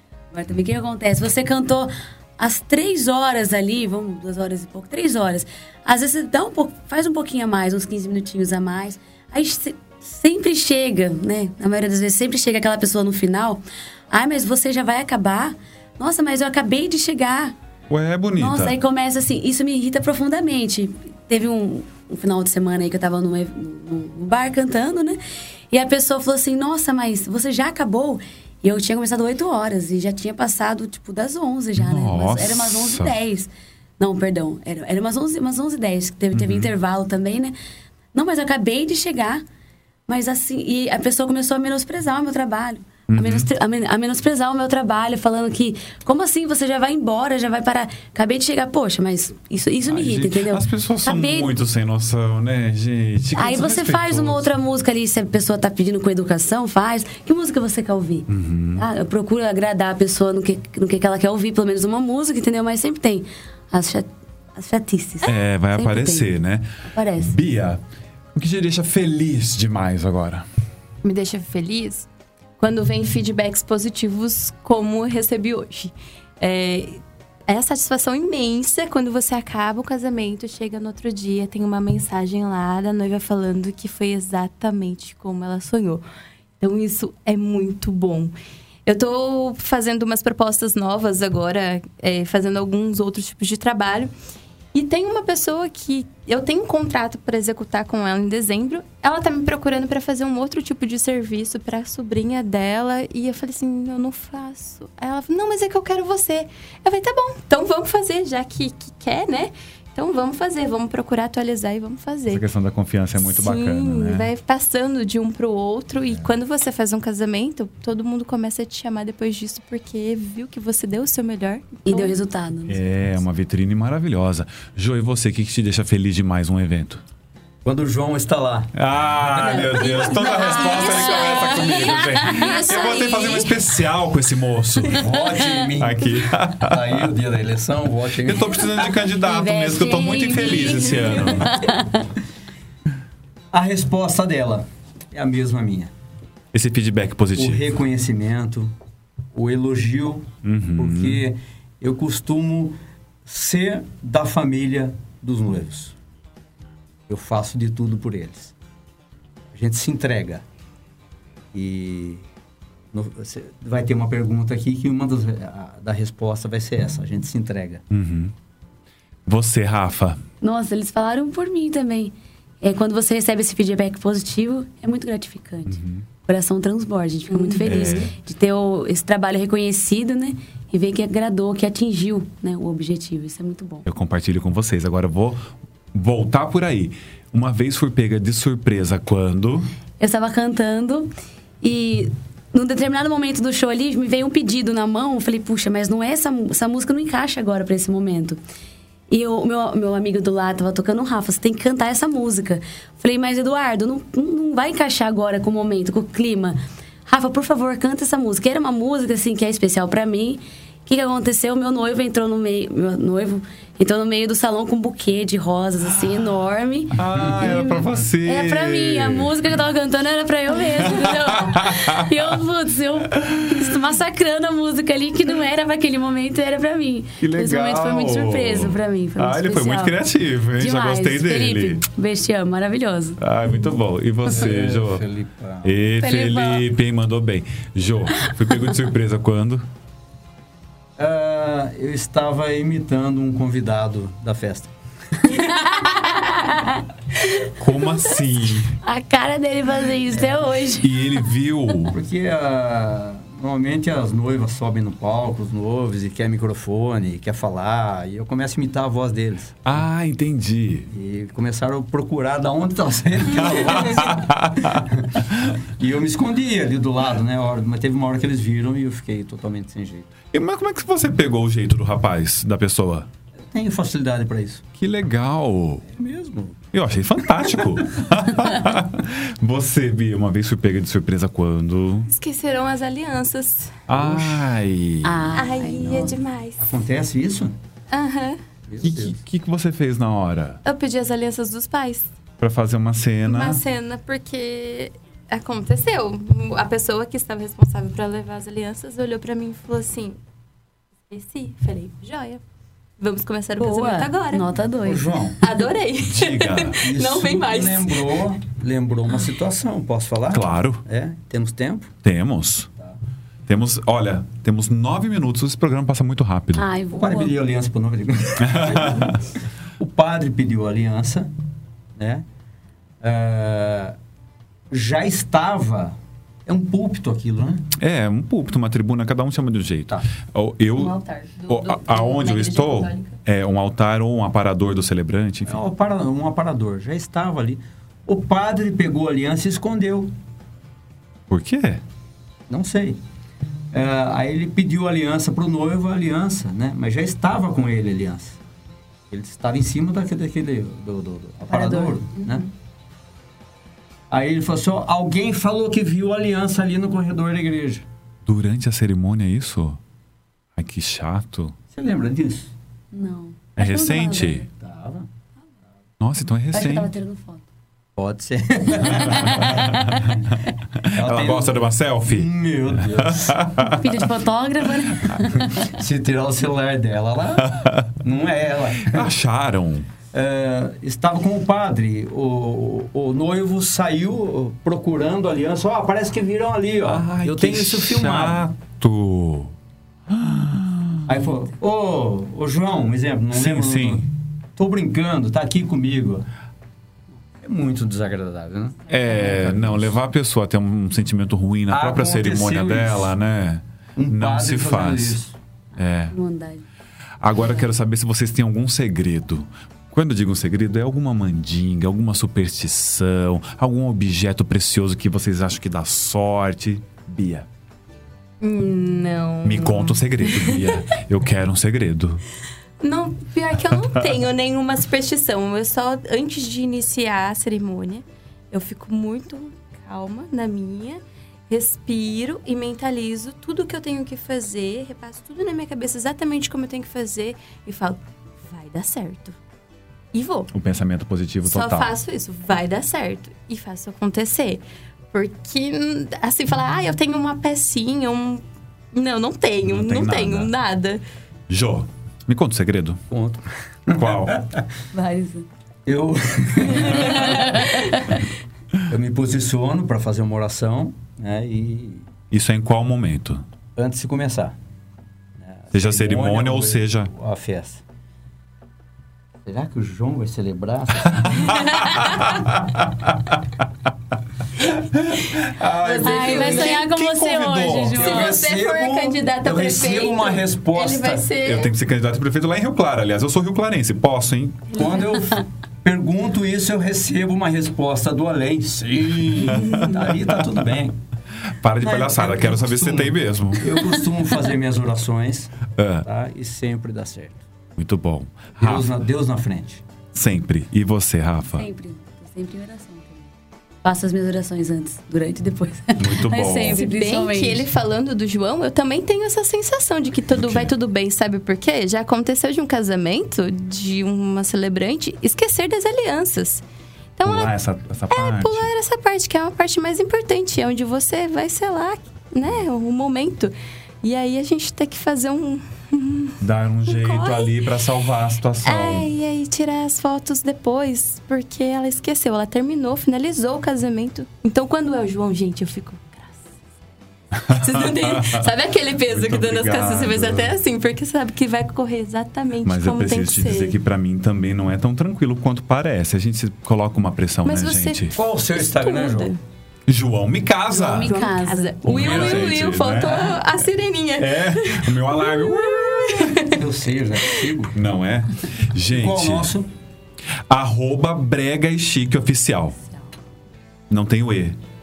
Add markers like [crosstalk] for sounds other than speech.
Bar também. O que que acontece? Você cantou às três horas ali, vamos, duas horas e pouco, três horas. Às vezes você dá um pouco, faz um pouquinho a mais, uns 15 minutinhos a mais. Aí se- sempre chega, né? Na maioria das vezes sempre chega aquela pessoa no final. Ai, mas você já vai acabar? Nossa, mas eu acabei de chegar. Ué, é bonita. Nossa, aí começa assim, isso me irrita profundamente. Teve um, um final de semana aí que eu tava num, ev- num- num bar cantando, né? E a pessoa falou assim, nossa, mas você já acabou? E eu tinha começado 8 horas e já tinha passado, tipo, das 11 já, né? Mas Era umas Nossa. 11 h 10. Não, perdão, era, era umas 11 umas 11 10 teve, teve Uhum. intervalo também, né? Não, mas eu acabei de chegar. Mas assim, e a pessoa começou a menosprezar o meu trabalho. Uhum. A, menostre- a men- a menosprezar o meu trabalho, falando que, como assim você já vai embora, já vai parar? Acabei de chegar, poxa, mas isso, isso me Ai, irrita, gente, entendeu? As pessoas são Acabei- muito sem noção, né, gente? Que Aí você faz uma desrespeitoso. outra música ali, se a pessoa tá pedindo com educação, faz. Que música você quer ouvir? Uhum. Ah, eu procuro agradar a pessoa no que, no que ela quer ouvir, pelo menos uma música, entendeu? Mas sempre tem as, cha- as chatices. É, vai Sempre aparecer, tem. né? Aparece. Bia, o que te deixa feliz demais agora? Me deixa feliz quando vem feedbacks positivos como eu recebi hoje. É, é a satisfação imensa quando você acaba o casamento, chega no outro dia, tem uma mensagem lá da noiva falando que foi exatamente como ela sonhou. Então isso é muito bom. Eu tô fazendo umas propostas novas agora, é, fazendo alguns outros tipos de trabalho. E tem uma pessoa que eu tenho um contrato para executar com ela em dezembro. Ela tá me procurando para fazer um outro tipo de serviço para sobrinha dela e eu falei assim, eu não faço. Aí ela falou: "Não, mas é que eu quero você". Eu falei: "Tá bom, então vamos fazer, já que, que quer, né? Então vamos fazer, vamos procurar atualizar e vamos Essa fazer". questão da confiança é muito Sim, bacana, né? É. vai passando de um pro outro. E quando você faz um casamento, todo mundo começa a te chamar depois disso porque viu que você deu o seu melhor. E Então, deu resultado. né? É, uma vitrine maravilhosa. Jo, e você, o que, que te deixa feliz demais num evento? Quando o João está lá. [laughs] Ah, meu Deus, toda resposta ele começa comigo, gente. Isso Eu vou ter que aí. fazer um especial com esse moço. Vote em mim. [laughs] Aqui. Tá aí o dia da eleição, vote em mim. Eu tô precisando de candidato mesmo, que eu tô muito infeliz esse ano. A resposta dela é a mesma minha. Esse feedback O positivo. reconhecimento, o elogio, porque eu costumo ser da família dos noivos. Eu faço de tudo por eles. A gente se entrega. E no- você- vai ter uma pergunta aqui que uma das, a- da resposta vai ser essa. A gente se entrega. Você, Rafa. Nossa, eles falaram por mim também. É, quando você recebe esse feedback positivo, é muito gratificante. O coração transborda, a gente fica muito feliz Uhum. É. de ter o- esse trabalho reconhecido, né? E ver que agradou, que atingiu né, o objetivo. Isso é muito bom. Eu compartilho com vocês. Agora eu vou voltar por aí. Uma vez fui pega de surpresa quando. Eu estava cantando e num determinado momento do show ali, me veio um pedido na mão. Eu falei, puxa, mas não é essa, mu- essa música não encaixa agora pra esse momento. E o meu, meu amigo do lado tava tocando, Rafa, você tem que cantar essa música. Eu Falei, mas Eduardo, não, não vai encaixar agora com o momento, com o clima. Rafa, por favor, canta essa música. Era uma música, assim, que é especial pra mim. O que, que aconteceu? Meu noivo entrou no meio. Meu noivo entrou no meio do salão com um buquê de rosas, assim, enorme. Ah, era pra você. É pra mim, a música que eu tava cantando era pra eu mesmo, entendeu? E eu, putz, eu massacrando a música ali, que não era pra aquele momento, era pra mim. Que legal. Esse momento foi muito surpresa pra mim. Foi muito ah, ele foi muito especial. criativo, hein? Já Demais. gostei Felipe, dele. beijo, te amo, maravilhoso. Ah, muito bom. E você, Jo? Felipe. E Felipão. Felipe, hein? Mandou bem. Jo, fui pego de surpresa quando? estava, Ah, eu estava imitando um convidado da festa. Como assim? A cara dele fazer isso até hoje. E ele viu. Porque ah, normalmente as noivas sobem no palco, os noivos, e quer microfone, e quer falar, e eu começo a imitar a voz deles. Ah, entendi. E começaram a procurar da onde estava saindo aquela [laughs] voz. E eu me escondia ali do lado, né? hora- Mas teve uma hora que eles viram e eu fiquei totalmente sem jeito. E, mas como é que você pegou o jeito do rapaz, da pessoa? Eu tenho facilidade para isso. Que legal. É mesmo? Eu achei fantástico. [laughs] você, Bia, uma vez foi pega de surpresa quando? Esqueceram as alianças. Ai. Ah. Ai, é não. demais. Acontece isso? Aham. Meu O que, que, que você fez na hora? Eu pedi as alianças dos pais. Pra fazer uma cena. Uma cena, porque aconteceu. A pessoa que estava responsável para levar as alianças olhou para mim e falou assim: esqueci. Falei, joia. Vamos começar o Ah, Boa. casamento agora. Nota Ô, 2. João, Adorei. [laughs] Diga. é isso Não vem mais. Lembrou, lembrou uma situação, posso falar? Claro, É, temos tempo? temos. Temos, olha, temos nove minutos. Esse programa passa muito rápido. Ai, O boa. padre pediu aliança pro nome dele. o padre pediu aliança, né? Ah, já estava. É um púlpito aquilo, né? É, um púlpito, uma tribuna, cada um chama de um jeito. Tá. Ó, Eu, Um altar do- ó, do- a- do- aonde da eu igreja estou, católica. é um altar ou um aparador do celebrante, enfim. É um apara- um aparador. Já estava ali. O padre pegou a aliança e escondeu. Por quê? Não sei. Ah, aí ele pediu aliança pro noivo, a aliança, né? Mas já estava com ele a aliança. Ele estava em cima daquele, daquele- do, do- do aparador, Aparador. né? Aí ele falou assim, ó, alguém falou que viu a aliança ali no corredor da igreja. Durante a cerimônia, é isso? Ai, que chato. Você lembra disso? Não. É Acho que eu não tava vendo. recente? Tava. Nossa, então é Acho que eu tava recente. tirando foto. Pode [laughs] ser. Ela gosta de uma selfie? Meu [laughs] Deus. Filha de fotógrafa, né? Se tirar o celular dela, ela não é [laughs] ela. Acharam. É, estava com o padre. O, o- o noivo saiu procurando a aliança. Ó, parece que viram ali, ó. Ai, Eu que tenho isso filmado. Chato. Aí falou: Ô, ô João, um exemplo, não Sim, lembro. sim. Tô brincando, tá aqui comigo. É muito desagradável, né? É, não, levar a pessoa a ter um sentimento ruim na própria Aconteceu cerimônia isso. dela, né? Um não padre se fazendo faz. isso. [laughs] É. Bondade. Agora eu quero saber se vocês têm algum segredo. Quando eu digo um segredo, é alguma mandinga, alguma superstição, algum objeto precioso que vocês acham que dá sorte. Bia, Hum, Não. me conta um segredo, Bia. Eu quero um segredo. Não, pior que eu não tenho nenhuma superstição. Eu só, antes de iniciar a cerimônia, eu fico muito calma na minha, respiro e mentalizo tudo que eu tenho que fazer, repasso tudo na minha cabeça exatamente como eu tenho que fazer e falo, vai dar certo. E vou. Um pensamento positivo Só total. faço isso, vai dar certo. E faço acontecer. Porque, assim, falar, ah, eu tenho uma pecinha, um. Não, não tenho, Não não, tem tenho nada. Jô, me conta um segredo. Ponto. Qual? Vários. [laughs] Eu. Eu me posiciono para fazer uma oração, né? E Isso é em qual momento? antes de começar. né? Seja a cerimônia ou seja- A festa. Será que o João vai [laughs] celebrar? Ai, vai sonhar com Quem você convidou? um- hoje, Ju. Se você for candidata a eu recebo prefeito, uma Ele resposta. vai ser. Eu tenho que ser candidato a prefeito lá em Rio Claro. Aliás, eu sou Rio Clarense. Posso, hein? Quando eu f- pergunto isso, eu recebo uma resposta do além. [laughs] Sim, ali tá tudo bem. Para de Não, eu- palhaçada. eu Quero saber se você costumo- tem mesmo. Eu costumo fazer minhas orações, É. tá? E sempre dá certo. Muito bom. né? Deus Rafa, na, Deus na frente. sempre. E você, Rafa? Sempre. Tô sempre em oração também. Faço as minhas orações antes, durante e depois. Muito [laughs] Mas bom. sempre, Se bem principalmente. que ele falando do João, eu também tenho essa sensação de que tudo quê? vai tudo bem, sabe por quê? Já aconteceu de um casamento de uma celebrante esquecer das alianças. Então Pular ela essa, essa parte. pular essa parte, que é uma parte mais importante, é onde você vai selar, né, o momento. E aí a gente tem que fazer um. Dar um jeito corre. ali pra salvar a situação. É, e aí tirar as fotos depois, porque ela esqueceu, ela terminou, finalizou o casamento. Então quando é o João, gente, eu fico. "Graças Vocês não têm- [laughs] sabe aquele peso Muito que dá nas obrigado. costas? Você fez até assim, porque sabe que vai correr exatamente Mas eu como tem preciso te que ser. dizer que pra mim também não é tão tranquilo quanto parece. A gente coloca uma pressão, Mas né, você- gente? Qual o seu Instagram, Tudo. né, João? João me casa. João me João Casa. Casa. Will, Meu, Will, gente, Will, faltou né? a sireninha. É, o meu alarme. [laughs] Eu sei, eu já sigo. Não é? Gente, Qual o nosso? arroba brega e chique oficial. Não tem o E.